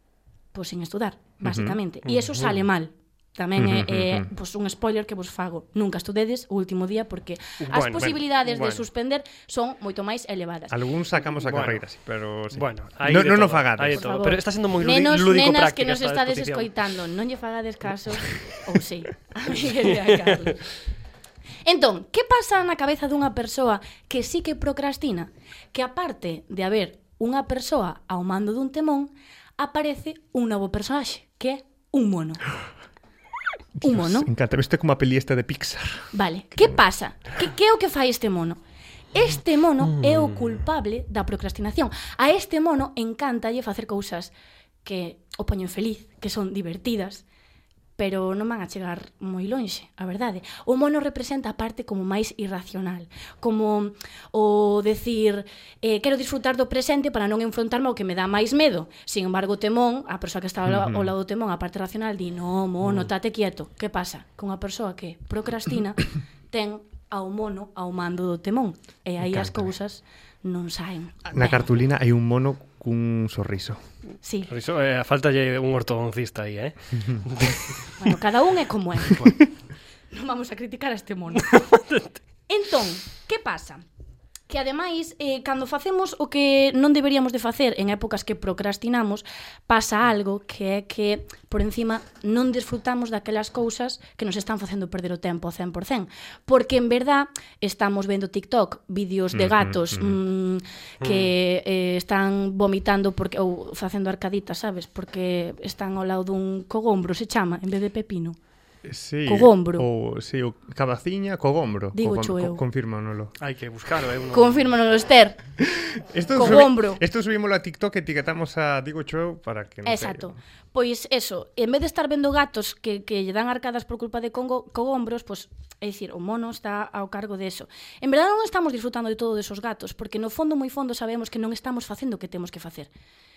pois sen estudar, basicamente. E iso sale mal. Tamén é, é pois un spoiler que vos fago. Nunca estudedes o último día porque as Bueno, posibilidades de bueno, bueno. suspender son moito máis elevadas. Algúns sacamos a Bueno. carreira, sí, pero... Sí. Bueno, aí non no, de no todo, fagades. Por aí de todo. favor. pero está sendo moi lúdico- Nenos, lúdico nenas que práctica nos esta estades exposición. escoitando, non lle fagades caso, ou si. A Miguel e a Carlos. Entón, que pasa na cabeza dunha persoa que sí que procrastina? Que aparte de haber unha persoa ao mando dun temón, aparece un novo personaxe, que é un mono. Un mono. Encanta, viste como a peli esta de Pixar. Vale, que pasa? Que que é o que fai este mono? Este mono é o culpable da procrastinación. A este mono encántalle facer cousas que o poñen feliz, que son divertidas, pero non van a chegar moi lonxe, a verdade. O mono representa a parte como máis irracional, como o decir, eh, quero disfrutar do presente para non enfrontarme ao que me dá máis medo. Sin embargo, o temón, a persoa que está ao, la- ao lado do temón, a parte racional, di, no, mono, tate quieto. Que pasa? Con a persoa que procrastina, ten ao mono ao mando do temón. E aí as Encántame. cousas non saen. Na ben. cartulina hai un mono cun sorriso. Sí. Riso, eh, falta lle un ortodoncista aí, eh? Bueno, cada un é como é. non vamos a criticar a este mono. entón, que pasa? Que ademais, eh, cando facemos o que non deberíamos de facer en épocas que procrastinamos, pasa algo que é que, por encima, non desfrutamos daquelas cousas que nos están facendo perder o tempo ao 100%. Porque, en verdad, estamos vendo TikTok, vídeos Ujú, de gatos ujú. mm, que eh, están vomitando porque ou facendo arcaditas, sabes? Porque están ao lado dun cogombro, se chama, en vez de pepino. Eh, Sí, Cogombro. O, sí, o cabaciña, cogombro. Digo cho eu. Confírmanolo. Hai que buscalo, eh? uno- Confírmanos, Esther. Esto Cogombro. subi- esto subimos a TikTok, etiquetamos a Digo Choeu para que... non Exacto. te- Pois eso, en vez de estar vendo gatos que, que lle dan arcadas por culpa de congo, cogombros, pois, é dicir, o mono está ao cargo de eso. En verdade non estamos disfrutando de todo desos gatos, porque no fondo moi fondo sabemos que non estamos facendo o que temos que facer.